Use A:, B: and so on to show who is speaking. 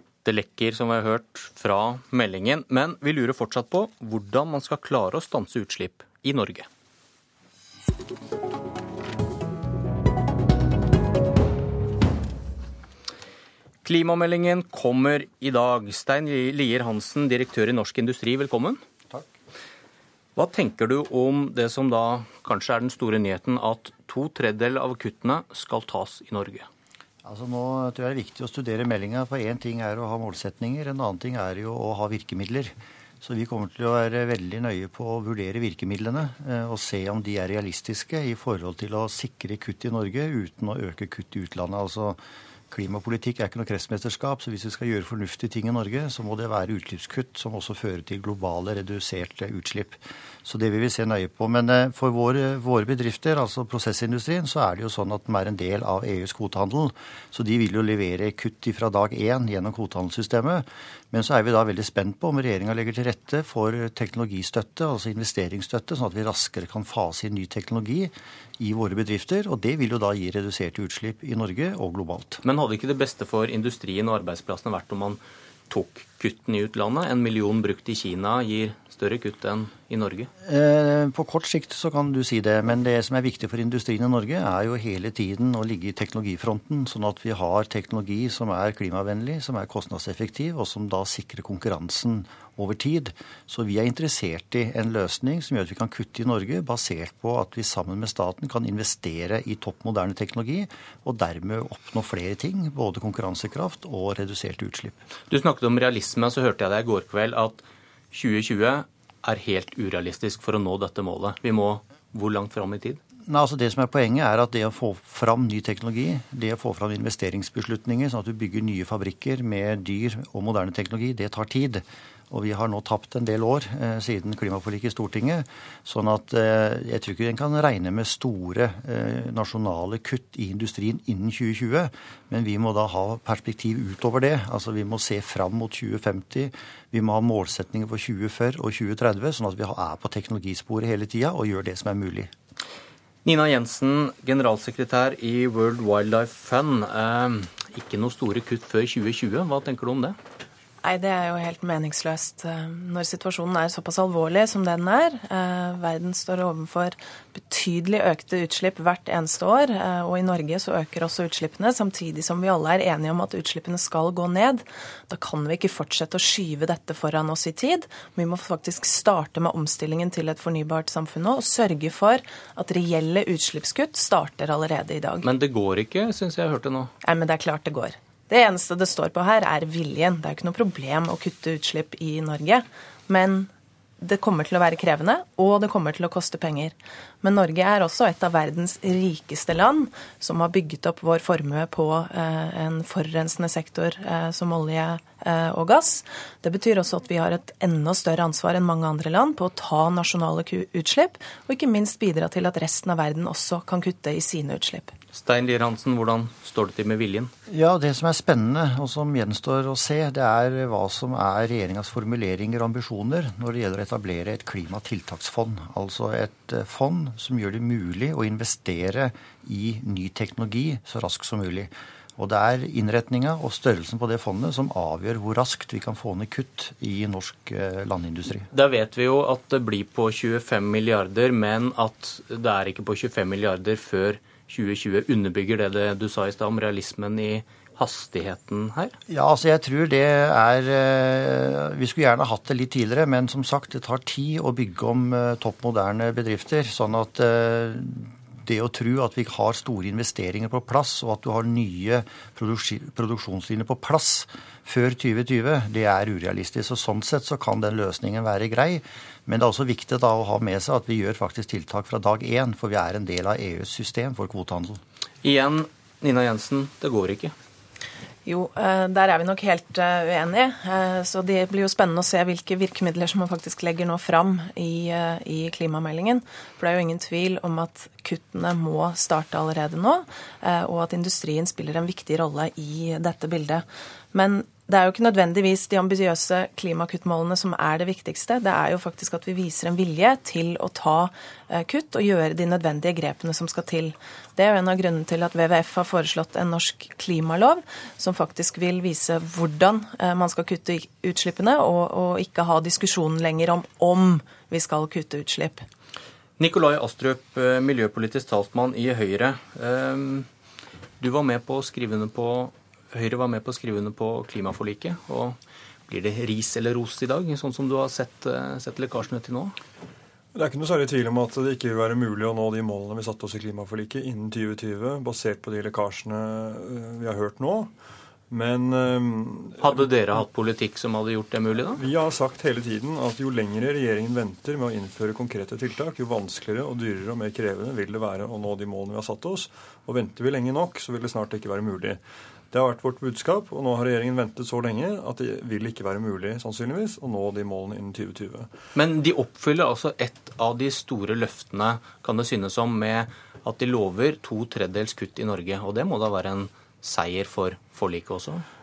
A: Det lekker, som vi har hørt, fra meldingen, men vi lurer fortsatt på hvordan man skal klare å stanse utslipp i Norge. Klimameldingen kommer i dag. Stein Lier Hansen, direktør i Norsk Industri, velkommen. Hva tenker du om det som da kanskje er den store nyheten, at to tredjedeler av kuttene skal tas i Norge?
B: Altså Nå tror jeg det er viktig å studere meldinga, for én ting er å ha målsetninger, en annen ting er jo å ha virkemidler. Så vi kommer til å være veldig nøye på å vurdere virkemidlene eh, og se om de er realistiske i forhold til å sikre kutt i Norge uten å øke kutt i utlandet. Altså Klimapolitikk er ikke noe kretsmesterskap, så hvis vi skal gjøre fornuftige ting i Norge, så må det være utslippskutt som også fører til globale reduserte utslipp. Så det vil vi se nøye på. Men eh, for våre, våre bedrifter, altså prosessindustrien, så er det jo sånn at den er en del av EUs kvotehandel. Så de vil jo levere kutt fra dag én gjennom kvotehandelssystemet. Men så er vi da veldig spent på om regjeringa legger til rette for teknologistøtte, altså investeringsstøtte, sånn at vi raskere kan fase inn ny teknologi i våre bedrifter. Og det vil jo da gi reduserte utslipp i Norge og globalt.
A: Men hadde ikke det beste for industrien og arbeidsplassene vært om man tok kuttene i utlandet? En million brukt i Kina gir større kutt enn i Norge?
B: Eh, på kort sikt så kan du si det, men det som er viktig for industrien i Norge, er jo hele tiden å ligge i teknologifronten, sånn at vi har teknologi som er klimavennlig, som er kostnadseffektiv, og som da sikrer konkurransen over tid. Så vi er interessert i en løsning som gjør at vi kan kutte i Norge, basert på at vi sammen med staten kan investere i topp moderne teknologi, og dermed oppnå flere ting, både konkurransekraft og reduserte utslipp.
A: Du snakket om realisme, så hørte jeg deg i går kveld at 2020 er helt urealistisk for å nå dette målet. Vi må hvor langt fram i tid?
B: Nei, altså det som er Poenget er at det å få fram ny teknologi, det å få fram investeringsbeslutninger, sånn at du bygger nye fabrikker med dyr og moderne teknologi, det tar tid. Og vi har nå tapt en del år eh, siden klimaforliket i Stortinget. Sånn at eh, jeg tror ikke en kan regne med store eh, nasjonale kutt i industrien innen 2020. Men vi må da ha perspektiv utover det. Altså vi må se fram mot 2050. Vi må ha målsetninger for 2040 og 2030, sånn at vi er på teknologisporet hele tida og gjør det som er mulig.
A: Nina Jensen, generalsekretær i World Wildlife Fund. Eh, ikke noe store kutt før 2020. Hva tenker du om det?
C: Nei, det er jo helt meningsløst eh, når situasjonen er såpass alvorlig som den er. Eh, verden står overfor betydelig økte utslipp hvert eneste år, eh, og i Norge så øker også utslippene, samtidig som vi alle er enige om at utslippene skal gå ned. Da kan vi ikke fortsette å skyve dette foran oss i tid. Vi må faktisk starte med omstillingen til et fornybart samfunn nå, og sørge for at reelle utslippskutt starter allerede i dag.
A: Men det går ikke, syns jeg hørte nå.
C: Nei, men det er klart det går. Det eneste det står på her, er viljen. Det er ikke noe problem å kutte utslipp i Norge. Men det kommer til å være krevende, og det kommer til å koste penger. Men Norge er også et av verdens rikeste land, som har bygget opp vår formue på eh, en forurensende sektor eh, som olje eh, og gass. Det betyr også at vi har et enda større ansvar enn mange andre land på å ta nasjonale utslipp, og ikke minst bidra til at resten av verden også kan kutte i sine utslipp.
A: Stein Lier Hansen, hvordan står det til med viljen?
B: Ja, Det som er spennende, og som gjenstår å se, det er hva som er regjeringas formuleringer og ambisjoner når det gjelder å etablere et klimatiltaksfond. Altså et eh, som gjør det mulig å investere i ny teknologi så raskt som mulig. Og det er innretninga og størrelsen på det fondet som avgjør hvor raskt vi kan få ned kutt i norsk eh, landindustri.
A: Da vet vi jo at det blir på 25 milliarder, men at det er ikke på 25 milliarder før 2020 underbygger det, det du sa i stad om realismen i hastigheten her?
B: Ja, altså jeg tror det er eh, Vi skulle gjerne hatt det litt tidligere, men som sagt, det tar tid å bygge om eh, topp moderne bedrifter. Sånn at eh, det å tro at vi har store investeringer på plass, og at du har nye produksjonslinjer på plass før 2020, det er urealistisk. Og Sånn sett så kan den løsningen være grei. Men det er også viktig da å ha med seg at vi gjør faktisk tiltak fra dag én, for vi er en del av EUs system for kvotehandel.
A: Igjen, Nina Jensen, det går ikke.
C: Jo, eh, der er vi nok helt eh, uenige. Eh, så det blir jo spennende å se hvilke virkemidler som man faktisk legger nå fram i, i, klimameldingen. For det er jo ingen tvil om at kuttene må starte allerede nå, og at industrien spiller en viktig rolle i dette bildet. Men Det er jo ikke nødvendigvis de ambisiøse klimakuttmålene som er det viktigste. Det er jo faktisk at vi viser en vilje til å ta eh, kutt og gjøre de nødvendige grepene som skal til. Det er jo en av grunnene til at WWF har foreslått en norsk klimalov som faktisk vil vise hvordan eh, man skal kutte utslippene, og, og ikke ha diskusjonen lenger om om vi skal kutte utslipp.
A: Nikolai Astrup, eh, miljøpolitisk talsmann i Høyre. Du var med på å skrive under på Høyre var med på å skrive under på klimaforliket. og Blir det ris eller ros i dag, sånn som du har sett, eh, sett lekkasjene til nå?
D: Det er ikke noe særlig tvil om at det ikke vil være mulig å nå de målene vi satte oss i klimaforliket innen 2020, basert på de lekkasjene eh, vi har hørt nå. Men
A: um, Hadde dere hatt politikk som hadde gjort det mulig, da?
D: Vi har sagt hele tiden at jo lengre regjeringen venter med å innføre konkrete tiltak, jo vanskeligere og dyrere og mer krevende vil det være å nå de målene vi har satt oss. Og venter vi lenge nok, så vil det snart ikke være mulig. Det har vært vårt budskap, og nå har regjeringen ventet så lenge at det vil ikke være mulig sannsynligvis å nå de målene innen 2020.
A: Men de oppfyller altså et av de store løftene, kan det synes som, med at de lover to tredjedels kutt i Norge. Og det må da være en seier for forliket også?